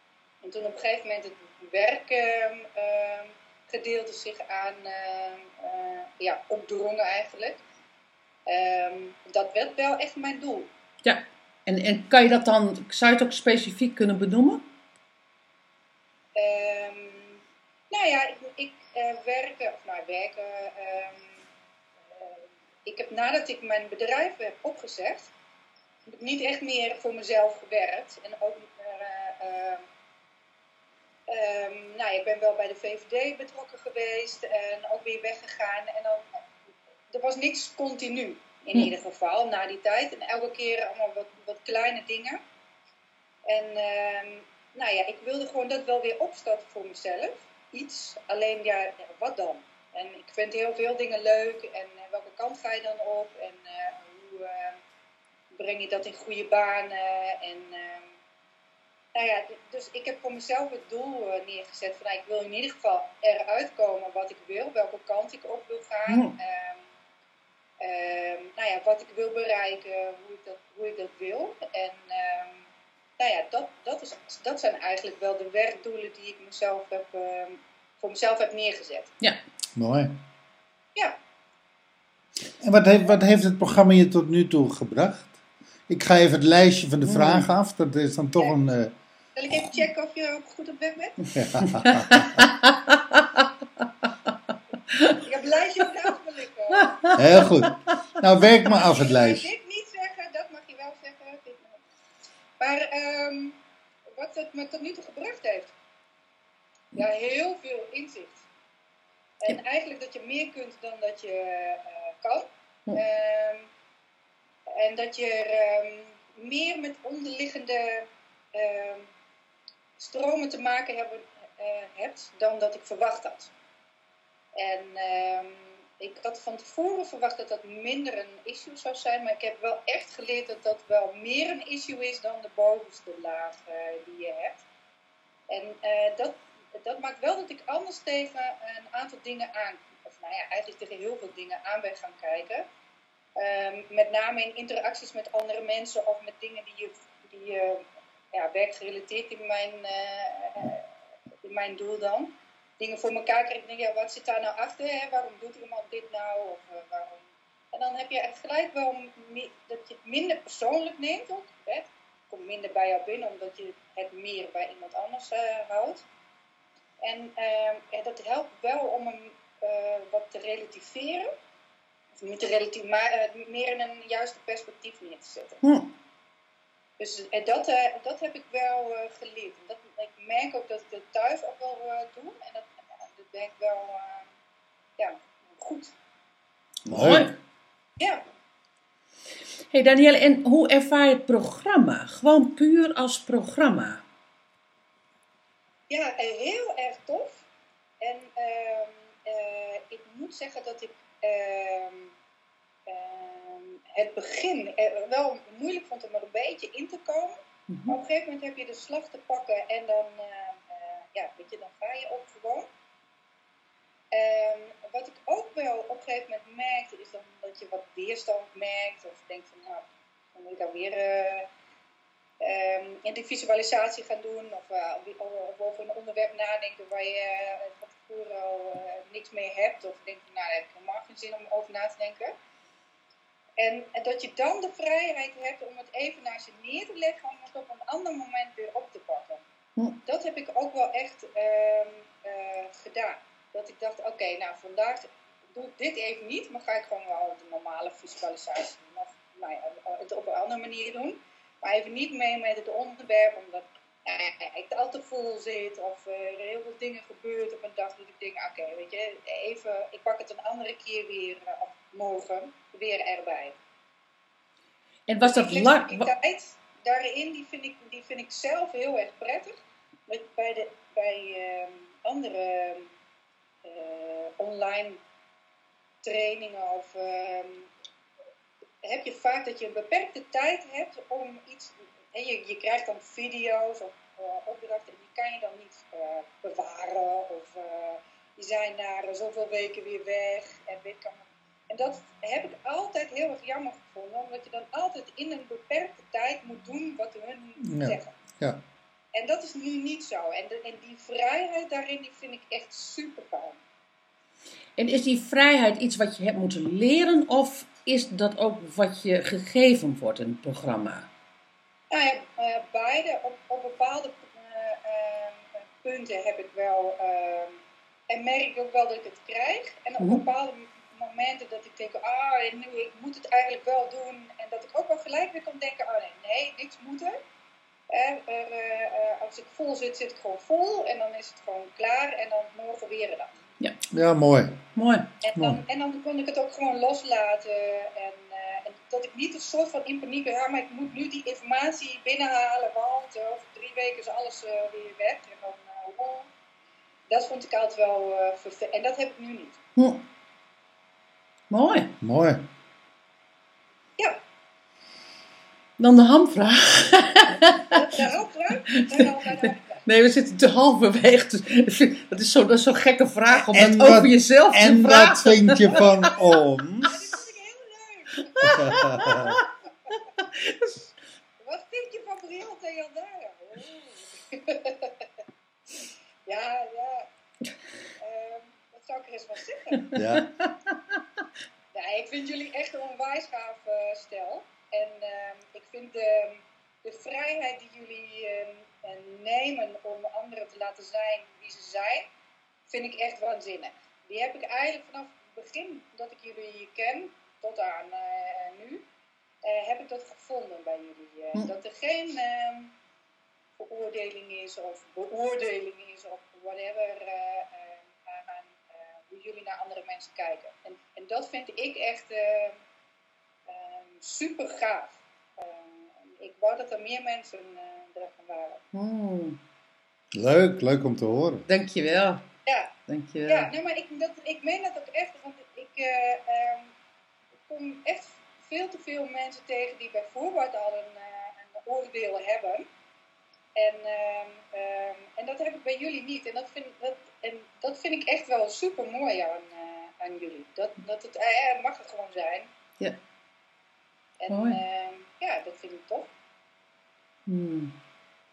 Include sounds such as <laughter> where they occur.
en toen op een gegeven moment het werk uh, gedeelte zich aan, ja, opdrongen eigenlijk. Ehm, dat werd wel echt mijn doel. Ja, en, en kan je dat dan, zou je het ook specifiek kunnen benoemen? Um, nou ja, ik, ik werken, of nou werken, um, ik heb nadat ik mijn bedrijf heb opgezegd, heb ik niet echt meer voor mezelf gewerkt. En ook niet meer. Uh, um, nou, ik ben wel bij de VVD betrokken geweest en ook weer weggegaan. En dan, er was niks continu in Hm. ieder geval na die tijd. En elke keer allemaal wat, wat kleine dingen. En ehm, nou ja, ik wilde gewoon dat wel weer opstarten voor mezelf. Iets. Alleen ja, wat dan? En ik vind heel veel dingen leuk. En eh, welke kant ga je dan op? En eh, hoe eh, breng je dat in goede banen? En ehm, nou ja, dus ik heb voor mezelf het doel neergezet van nou, ik wil in ieder geval eruit komen wat ik wil, welke kant ik op wil gaan. Hmm. Ehm, ehm, nou ja, wat ik wil bereiken, hoe ik dat, hoe ik dat wil. En nou ja, dat, dat, is, dat zijn eigenlijk wel de werkdoelen die ik mezelf heb, voor mezelf heb neergezet. Mooi. Ja, En wat heeft, wat heeft het programma je tot nu toe gebracht? Ik ga even het lijstje van de Hmm. vragen af. Dat is dan toch een. eh, zal ik even checken of je ook goed op weg bent? <laughs> Ik heb een lijstje lukken. heel goed. Nou, werk maar af het Ik mag lijstje. dit niet zeggen, dat mag je wel zeggen. Dit. Maar ehm, wat het me tot nu toe gebracht heeft. Ja, heel veel inzicht. En eigenlijk dat je meer kunt dan dat je eh, kan. Hm. Ehm, en dat je ehm, meer met onderliggende ehm, stromen te maken hebben, eh, hebt dan dat ik verwacht had. En ik had van tevoren verwacht dat dat minder een issue zou zijn, maar ik heb wel echt geleerd dat dat wel meer een issue is dan de bovenste laag eh, die je hebt. En dat, dat maakt wel dat ik anders tegen een aantal dingen aan, of nou ja, eigenlijk tegen heel veel dingen aan ben gaan kijken. Ehm, met name in interacties met andere mensen of met dingen die je, die je ja, werkgerelateerd in mijn, eh, in mijn doel dan. Dingen voor elkaar krijgen. Ik ja, wat zit daar nou achter? Waarom doet iemand dit nou? Of eh, waarom? En dan heb je echt gelijk wel dat je het minder persoonlijk neemt ook. Hè? Komt minder bij jou binnen omdat je het meer bij iemand anders eh, houdt. En ehm, ja, dat helpt wel om hem eh, wat te relativeren. Of niet te relativeren, maar eh, meer in een juiste perspectief neer te zetten. Hm. Dus eh, dat, dat heb ik wel eh, geleerd. En dat, ik merk ook dat ik dat thuis ook wel eh, doe. En dat, dat ben ik wel eh, ja, goed. Mooi. Ja, Hey Danielle, en hoe ervaar je het programma? Gewoon puur als programma. Ja eh, heel erg tof. En ehm, eh, ik moet zeggen dat ik ehm, ehm, het begin eh, wel moeilijk vond om er een beetje in te komen. Maar op een gegeven moment heb je de slag te pakken en dan, ja, weet je, dan ga je ook gewoon. Wat ik ook wel op een gegeven moment merkte, is dan dat je wat weerstand merkt. Of denkt van, nou, dan moet ik dan weer eh, ehm, in die visualisatie gaan doen. Of, eh, of- over een onderwerp nadenken waar je eh, van tevoren al eh, niks mee hebt. Of denkt van, nou, daar heb ik helemaal geen zin om over na te denken. En, en dat je dan de vrijheid hebt om het even naast je neer te leggen om het op een ander moment weer op te pakken. Hm. Dat heb ik ook wel echt ehm, eh, gedaan. Dat ik dacht, oké, nou vandaag doe ik dit even niet, maar ga ik gewoon wel de normale visualisatie doen. Of nou ja, het op een andere manier doen. Maar even niet mee met het onderwerp, omdat eh, ik al te vol zit of eh, er heel veel dingen gebeurt op een dag. Dat ik denk, oké, weet je, even, ik pak het een andere keer weer, eh, of morgen, weer erbij. En was dat lang? daarin, die vind, ik, die vind ik zelf heel erg prettig. Met, bij de, bij ehm, andere eh, online trainingen of ehm, heb je vaak dat je een beperkte tijd hebt om iets. En je, je krijgt dan video's of eh, opdrachten en die kan je dan niet eh, bewaren of eh, die zijn na zoveel weken weer weg en allemaal. En dat heb ik altijd heel erg jammer gevonden, omdat je dan altijd in een beperkte tijd moet doen wat hun Ja. zeggen. Ja. En dat is nu niet zo. En, de, en die vrijheid daarin, die vind ik echt super fijn. En is die vrijheid iets wat je hebt moeten leren of is dat ook wat je gegeven wordt in het programma? Nou ja, eh, beide. Op, op bepaalde eh, eh, punten heb ik wel. eh, en merk ik ook wel dat ik het krijg. En op Mhm. bepaalde momenten dat ik denk, ah, nu, ik moet het eigenlijk wel doen. En dat ik ook wel gelijk weer kan denken, oh nee, nee, moeten. Eh, er, eh, eh, als ik vol zit, zit ik gewoon vol. En dan is het gewoon klaar. En dan morgen weer een dag. Ja, mooi. Mooi. En dan, en dan kon ik het ook gewoon loslaten. En, eh, en dat ik niet een soort van in paniek ben. Ja, maar ik moet nu die informatie binnenhalen. Want over drie weken is alles eh, weer weg. En dan, eh, wow. dat vond ik altijd wel eh vervelend. En dat heb ik nu niet. Hm. Mooi. Mooi. Ja, Dan de hamvraag. dat de hoofdvraag. Nee, we zitten te halverwege. Dus dat is zo'n dat is zo'n gekke vraag om En dat over jezelf te En wat vragen. vind je <laughs> van Ja, ons? dit vond ik heel leuk. <laughs> Wat vind je van Jaldara? Oeh. ja, ja. Ehm, wat zou ik er eens van zeggen? Ja, Ja, ik vind jullie echt een onwijs gaaf eh, stel. En ehm, vind de, de vrijheid die jullie ehm, eh, nemen om anderen te laten zijn wie ze zijn, vind ik echt waanzinnig. Die heb ik eigenlijk vanaf het begin dat ik jullie ken, tot aan eh, nu, eh, heb ik dat gevonden bij jullie. Hm. Dat er geen ehm, veroordeling is of beoordeling is of whatever aan hoe jullie naar andere mensen kijken. En, en dat vind ik echt eh, ehm, super gaaf. Ik wou dat er meer mensen eh ervan waren. Hmm, leuk, leuk om te horen. dankjewel. Ja, Dankjewel. ja nee, maar ik, dat, ik meen dat ook echt, want ik eh, ehm, ik kom echt veel te veel mensen tegen die bijvoorbeeld al een, eh, een oordeel hebben. En, ehm, ehm, en dat heb ik bij jullie niet. En dat vind, dat, en dat vind ik echt wel super mooi aan, eh, aan jullie. Dat, dat het eh, eh, mag er gewoon zijn. Ja. En Mooi. ehm, ja, dat vind ik tof. Hmm.